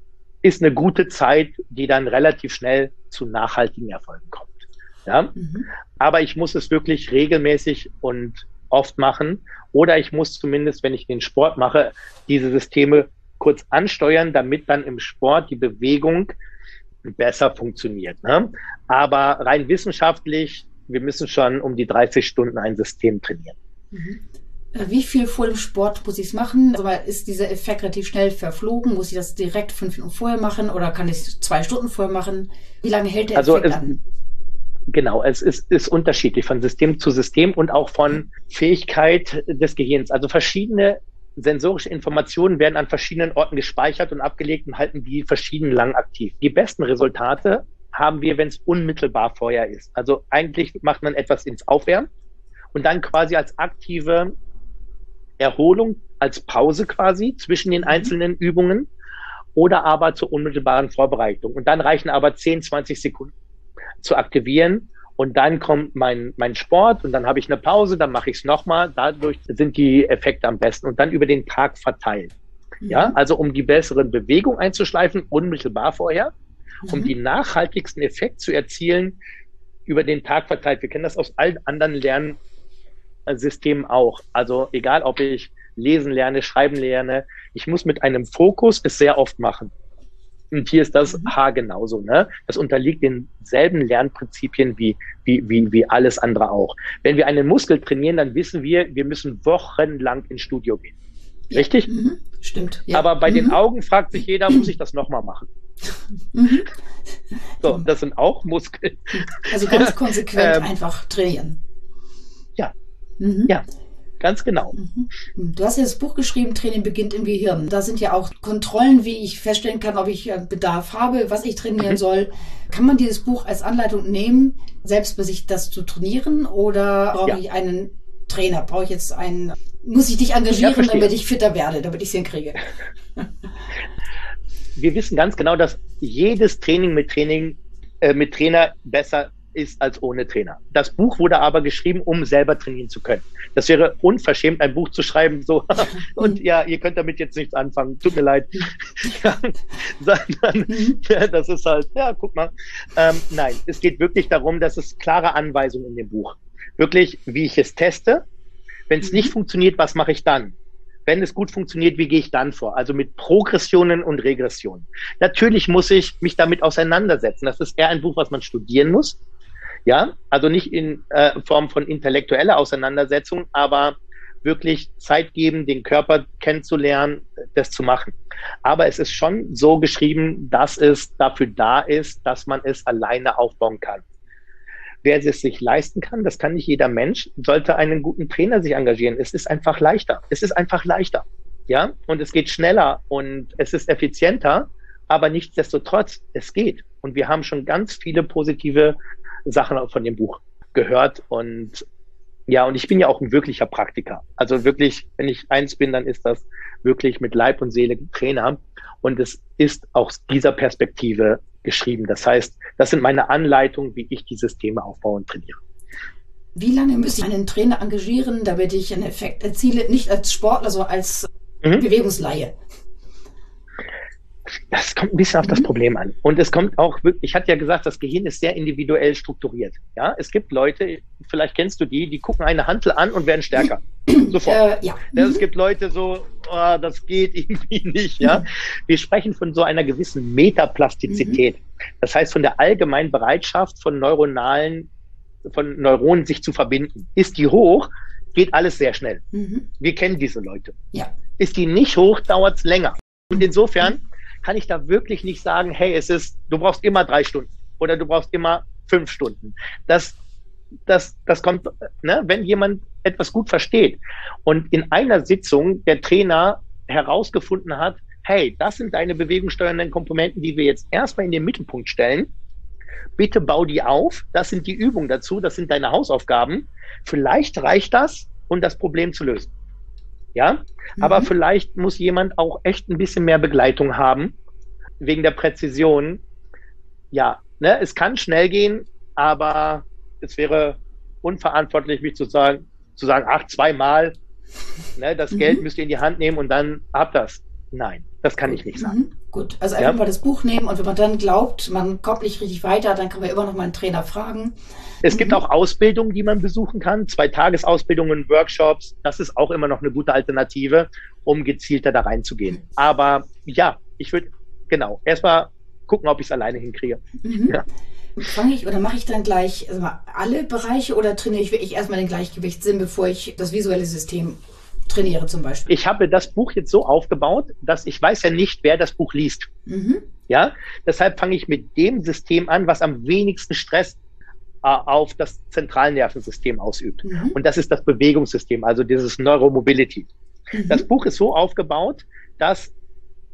ist eine gute Zeit, die dann relativ schnell zu nachhaltigen Erfolgen kommt. Ja, mhm. aber ich muss es wirklich regelmäßig und oft machen. Oder ich muss zumindest, wenn ich den Sport mache, diese Systeme kurz ansteuern, damit dann im Sport die Bewegung besser funktioniert. Ne? Aber rein wissenschaftlich, wir müssen schon um die 30 Stunden ein System trainieren. Mhm. Äh, wie viel vor dem Sport muss ich es machen? Also ist dieser Effekt relativ schnell verflogen? Muss ich das direkt fünf Minuten vorher machen oder kann ich es zwei Stunden vorher machen? Wie lange hält der also Effekt an? Genau, es ist, ist unterschiedlich von System zu System und auch von Fähigkeit des Gehirns. Also verschiedene sensorische Informationen werden an verschiedenen Orten gespeichert und abgelegt und halten die verschieden lang aktiv. Die besten Resultate haben wir, wenn es unmittelbar vorher ist. Also eigentlich macht man etwas ins Aufwärmen und dann quasi als aktive Erholung, als Pause quasi zwischen den mhm. einzelnen Übungen oder aber zur unmittelbaren Vorbereitung. Und dann reichen aber 10, 20 Sekunden zu aktivieren und dann kommt mein, mein Sport und dann habe ich eine Pause, dann mache ich es nochmal. Dadurch sind die Effekte am besten und dann über den Tag verteilt. Mhm. Ja, also um die bessere Bewegung einzuschleifen, unmittelbar vorher, mhm. um die nachhaltigsten Effekte zu erzielen, über den Tag verteilt. Wir kennen das aus allen anderen Lernsystemen auch. Also egal, ob ich lesen lerne, schreiben lerne, ich muss mit einem Fokus es sehr oft machen. Und hier ist das mhm. H genauso. Ne? Das unterliegt denselben Lernprinzipien wie, wie, wie, wie alles andere auch. Wenn wir einen Muskel trainieren, dann wissen wir, wir müssen wochenlang ins Studio gehen. Richtig? Mhm. Stimmt. Ja. Aber bei mhm. den Augen fragt sich jeder, muss ich das nochmal machen? Mhm. So, das sind auch Muskeln. Also ganz konsequent ähm, einfach trainieren. Ja. Mhm. Ja. Ganz genau. Mhm. Du hast ja das Buch geschrieben, Training beginnt im Gehirn. Da sind ja auch Kontrollen, wie ich feststellen kann, ob ich äh, Bedarf habe, was ich trainieren mhm. soll. Kann man dieses Buch als Anleitung nehmen, selbst bei sich das zu trainieren? Oder brauche ja. ich einen Trainer? Brauche ich jetzt einen, muss ich dich engagieren, ja, damit ich fitter werde, damit ich es hinkriege? Wir wissen ganz genau, dass jedes Training mit Training, äh, mit Trainer besser ist als ohne Trainer. Das Buch wurde aber geschrieben, um selber trainieren zu können. Das wäre unverschämt, ein Buch zu schreiben, so, und ja, ihr könnt damit jetzt nichts anfangen, tut mir leid. ja, sondern, ja, das ist halt, ja, guck mal. Ähm, nein, es geht wirklich darum, dass es klare Anweisungen in dem Buch. Wirklich, wie ich es teste. Wenn es nicht mhm. funktioniert, was mache ich dann? wenn es gut funktioniert, wie gehe ich dann vor? Also mit Progressionen und Regressionen. Natürlich muss ich mich damit auseinandersetzen. Das ist eher ein Buch, was man studieren muss. Ja, also nicht in äh, Form von intellektueller Auseinandersetzung, aber wirklich Zeit geben, den Körper kennenzulernen, das zu machen. Aber es ist schon so geschrieben, dass es dafür da ist, dass man es alleine aufbauen kann. Wer es sich leisten kann, das kann nicht jeder Mensch, sollte einen guten Trainer sich engagieren. Es ist einfach leichter. Es ist einfach leichter. Ja, und es geht schneller und es ist effizienter, aber nichtsdestotrotz, es geht. Und wir haben schon ganz viele positive Sachen von dem Buch gehört und ja, und ich bin ja auch ein wirklicher Praktiker. Also wirklich, wenn ich eins bin, dann ist das wirklich mit Leib und Seele Trainer. Und es ist aus dieser Perspektive geschrieben. Das heißt, das sind meine Anleitungen, wie ich die Systeme aufbaue und trainiere. Wie lange müsste ich einen Trainer engagieren, damit ich einen Effekt erziele? Nicht als Sportler, sondern als mhm. Bewegungsleihe. Das kommt ein bisschen auf das mhm. Problem an. Und es kommt auch wirklich, ich hatte ja gesagt, das Gehirn ist sehr individuell strukturiert. Ja, es gibt Leute, vielleicht kennst du die, die gucken eine Hantel an und werden stärker. Sofort. Äh, ja. ja. Es gibt Leute so, oh, das geht irgendwie nicht. Ja, wir sprechen von so einer gewissen Metaplastizität. Mhm. Das heißt, von der allgemeinen Bereitschaft von neuronalen, von Neuronen sich zu verbinden. Ist die hoch, geht alles sehr schnell. Mhm. Wir kennen diese Leute. Ja. Ist die nicht hoch, dauert es länger. Und insofern kann ich da wirklich nicht sagen, hey, es ist, du brauchst immer drei Stunden. oder du brauchst immer fünf Stunden. Das, das, das kommt, ne, wenn jemand etwas gut versteht und in einer Sitzung der Trainer herausgefunden hat, hey, das sind deine bewegungssteuernden Komponenten, die wir jetzt erstmal in den Mittelpunkt stellen. Bitte bau die auf. Das sind die Übungen dazu. Das sind deine Hausaufgaben. Vielleicht reicht das, um das Problem zu lösen. Ja, mhm. aber vielleicht muss jemand auch echt ein bisschen mehr Begleitung haben, wegen der Präzision. Ja, ne, es kann schnell gehen, aber es wäre unverantwortlich, mich zu sagen, zu sagen, ach, zweimal, ne, das mhm. Geld müsst ihr in die Hand nehmen und dann habt das. Nein, das kann ich nicht sagen. Mhm. Gut, also einfach ja. mal das Buch nehmen und wenn man dann glaubt, man kommt nicht richtig weiter, dann kann man immer noch mal einen Trainer fragen. Es mhm. gibt auch Ausbildungen, die man besuchen kann, zwei Tagesausbildungen, Workshops. Das ist auch immer noch eine gute Alternative, um gezielter da reinzugehen. Mhm. Aber ja, ich würde genau erstmal gucken, ob ich es alleine hinkriege. Mhm. Ja. Fange ich oder mache ich dann gleich also alle Bereiche oder trainiere ich wirklich erstmal den Gleichgewichtssinn, bevor ich das visuelle System trainiere zum Beispiel? Ich habe das Buch jetzt so aufgebaut, dass ich weiß ja nicht, wer das Buch liest. Mhm. Ja, deshalb fange ich mit dem System an, was am wenigsten Stress äh, auf das Zentralnervensystem ausübt. Mhm. Und das ist das Bewegungssystem, also dieses Neuromobility. Mhm. Das Buch ist so aufgebaut, dass